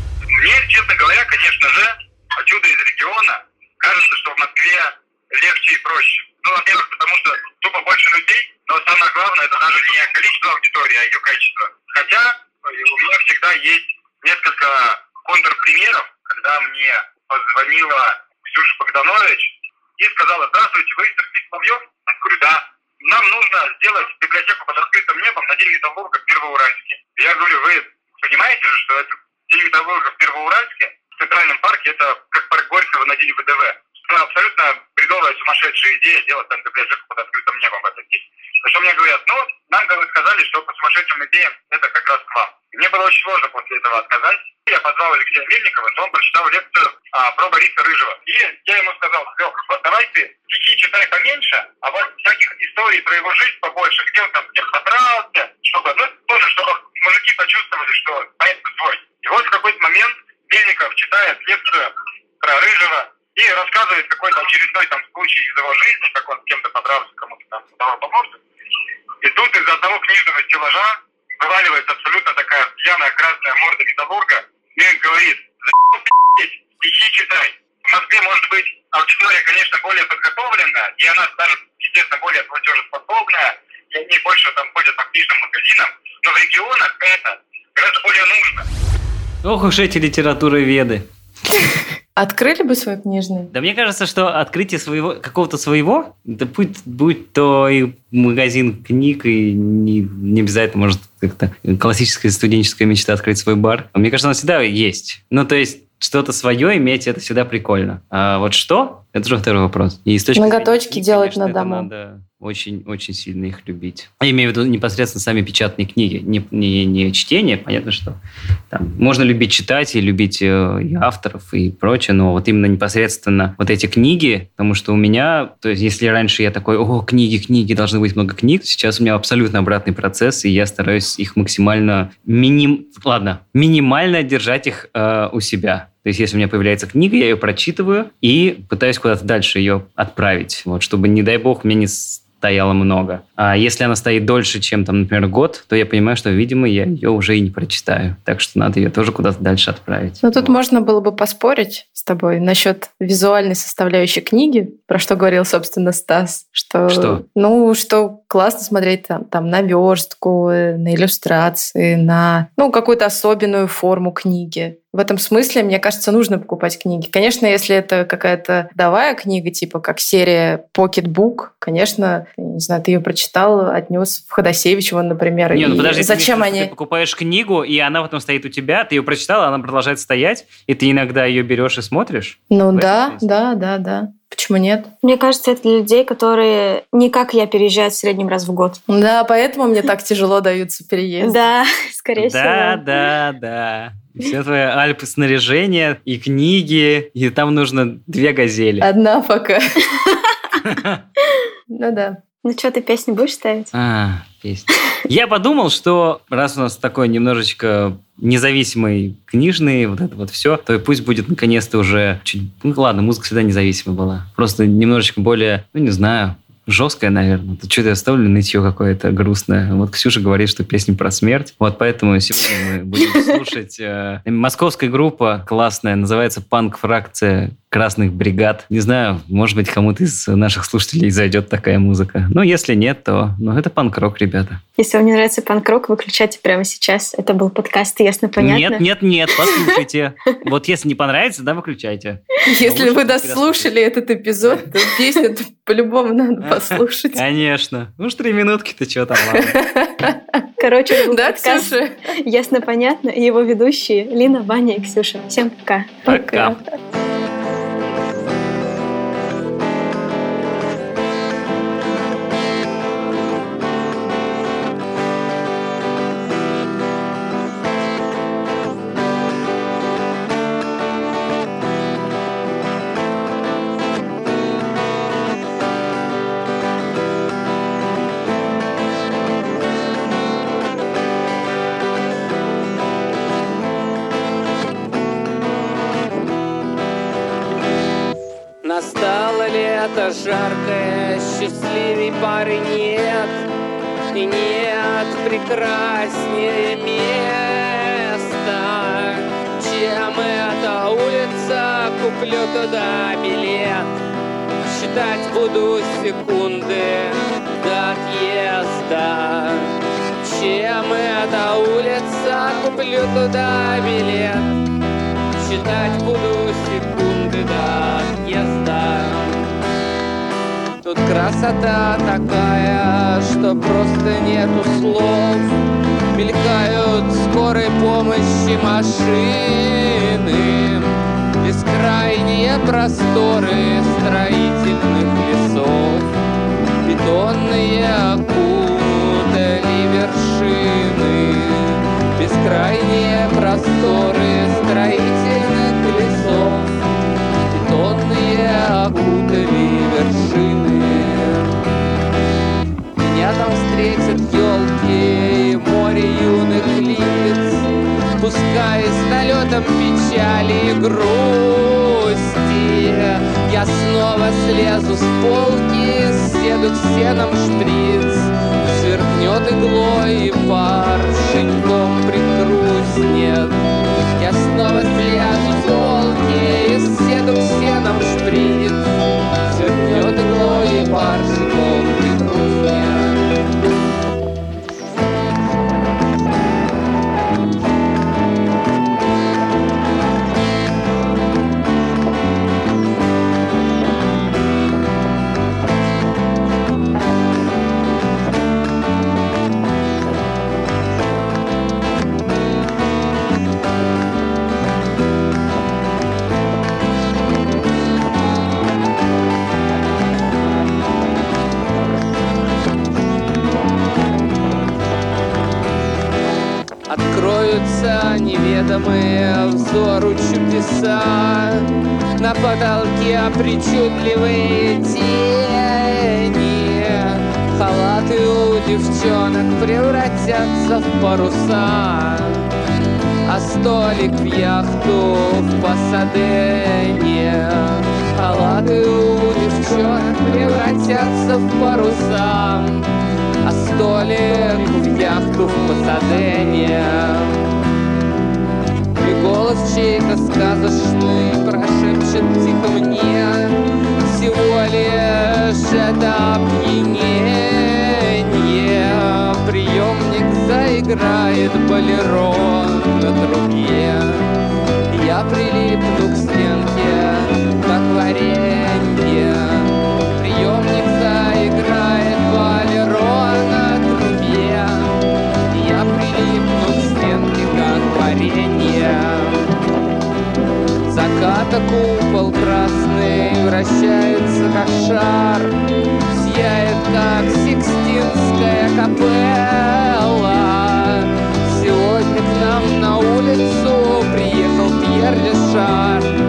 Мне, честно говоря, конечно же, отсюда из региона кажется, что в Москве легче и проще. Ну, во-первых, потому что тупо больше людей, но самое главное, это даже не количество аудитории, а ее качество. Хотя э, у меня всегда есть несколько контрпримеров, когда мне позвонила Ксюша Богданович и сказала, здравствуйте, вы Сергей Соловьев? Я говорю, да. Нам нужно сделать библиотеку под открытым небом на День металлурга в Первоуральске. Я говорю, вы понимаете же, что это День металлурга в Первоуральске, в Центральном парке, это как парк Горького на День ВДВ. Ну, абсолютно бредовая, сумасшедшая идея сделать там библиотеку под открытым небом в этот день. Потому что мне говорят, ну, нам сказали, что по сумасшедшим идеям это как раз к вам. И мне было очень сложно после этого отказать. Я позвал Алексея Мельникова, то он прочитал лекцию а, про Бориса Рыжего. И я ему сказал, вот давай ты стихи читай поменьше, а вот всяких историй про его жизнь побольше, где он там всех подрался, чтобы, ну, тоже, чтобы мужики почувствовали, что поэт свой. И вот в какой-то момент Мельников читает лекцию про Рыжего и рассказывает какой-то очередной там случай из его жизни, как он с кем-то подрался, кому-то там давал помощь. И тут из одного книжного стеллажа вываливается абсолютно такая пьяная красная морда металлурга и он говорит, «Заебал ты, блядь, стихи читай. В Москве может быть аудитория, конечно, более подготовленная, и она даже, естественно, более платежеспособная, и они больше там ходят по книжным магазинам, но в регионах это гораздо более нужно. Ох уж эти литературоведы. Открыли бы свой книжный? Да мне кажется, что открытие своего какого-то своего, да будь, будь то и магазин книг, и не, не обязательно, может, как-то классическая студенческая мечта открыть свой бар. Мне кажется, она всегда есть. Ну, то есть, что-то свое иметь, это всегда прикольно. А вот что? Это уже второй вопрос. И с точки Ноготочки зрения, делать конечно, на дому. Надо очень-очень сильно их любить. Я имею в виду непосредственно сами печатные книги, не, не, не чтение, понятно, что там можно любить читать и любить э, и авторов и прочее, но вот именно непосредственно вот эти книги, потому что у меня, то есть если раньше я такой, о, книги, книги, должно быть много книг, сейчас у меня абсолютно обратный процесс, и я стараюсь их максимально миним... Ладно, минимально держать их э, у себя. То есть, если у меня появляется книга, я ее прочитываю и пытаюсь куда-то дальше ее отправить, вот, чтобы, не дай бог, мне не стояло много. А если она стоит дольше, чем, там, например, год, то я понимаю, что, видимо, я ее уже и не прочитаю. Так что надо ее тоже куда-то дальше отправить. Ну, тут Вот. можно было бы поспорить с тобой насчет визуальной составляющей книги, про что говорил, собственно, Стас. Что, Что? Ну, что классно смотреть там, там на верстку, на иллюстрации, на ну, какую-то особенную форму книги. В этом смысле, мне кажется, нужно покупать книги. Конечно, если это какая-то давая книга, типа как серия Pocketbook, конечно, я не знаю, ты ее прочитал, отнес в Ходосевич, вон, например. Не, ну подожди, ты зачем что они... Ты покупаешь книгу, и она потом стоит у тебя, ты ее прочитала, она продолжает стоять, и ты иногда ее берешь и смотришь? Ну да, смысле? да, да, да. Почему нет? Мне кажется, это для людей, которые не как я переезжают в среднем раз в год. Да, поэтому мне так тяжело даются переезды. Да, скорее Да, всего. да, да. И Все твои альпы снаряжение и книги, и там нужно две газели. Одна пока. Ну да. Ну что, ты песни будешь ставить? А, песня. Я подумал, что раз у нас такой немножечко независимый книжный, вот это вот все, то и пусть будет наконец-то уже чуть... Ну ладно, музыка всегда независимая была. Просто немножечко более, ну не знаю, жесткая, наверное. Тут что-то я ставлю нытье какое-то грустное. Вот Ксюша говорит, что песня про смерть. Вот поэтому сегодня мы будем слушать э, московская группа классная, называется «Панк-фракция красных бригад». Не знаю, может быть, кому-то из наших слушателей зайдет такая музыка. Но если нет, то ну, это панк-рок, ребята. Если вам не нравится панк-рок, выключайте прямо сейчас. Это был подкаст «Ясно, понятно». Нет, нет, нет, послушайте. Вот если не понравится, да, выключайте. Если вы дослушали этот эпизод, то песню по-любому надо послушать. Конечно. Ну, ж три минутки-то что там, ладно. Короче, это был Да, подкаст Ксюша? «Ясно, понятно» и его ведущие Лина, Ваня и Ксюша. Всем пока. Пока. Настало жаркое, счастливей пары нет И нет прекраснее места. Чем эта улица, куплю туда билет. Считать буду секунды до отъезда. Чем эта улица, куплю туда билет. Считать буду секунды до отъезда Тут красота такая, что просто нету слов. Мелькают скорой помощи машины Бескрайние просторы строительных лесов. Бетонные окутали вершины Бескрайние просторы строительных лесов. Бетонные окутали вершины Меня там встретят елки море юных лиц. Пускай с налетом печали и грусти. Я снова слезу с полки, седу сеном шприц. Сверкнет иглой и пар шеньком прикруснет Я снова слезу с полки и седу сеном шприц. Сверкнет иглой и пар шеньком причудливые тени. Халаты у девчонок превратятся в паруса А столик в яхту в Пасадене Халаты у девчонок превратятся в паруса А столик в яхту в Пасадене И голос чей-то сказочный прошепчет тихо мне Всего лишь это опьянение. Приемник заиграет болеро на трубе Я прилипну к стенке, как варенье. Приемник заиграет болеро на трубе Я прилипну к стенке, как варенье. Заката красный вращается, как шар Сияет, как Сикстинская капелла Сегодня к нам на улицу приехал Пьер Лешар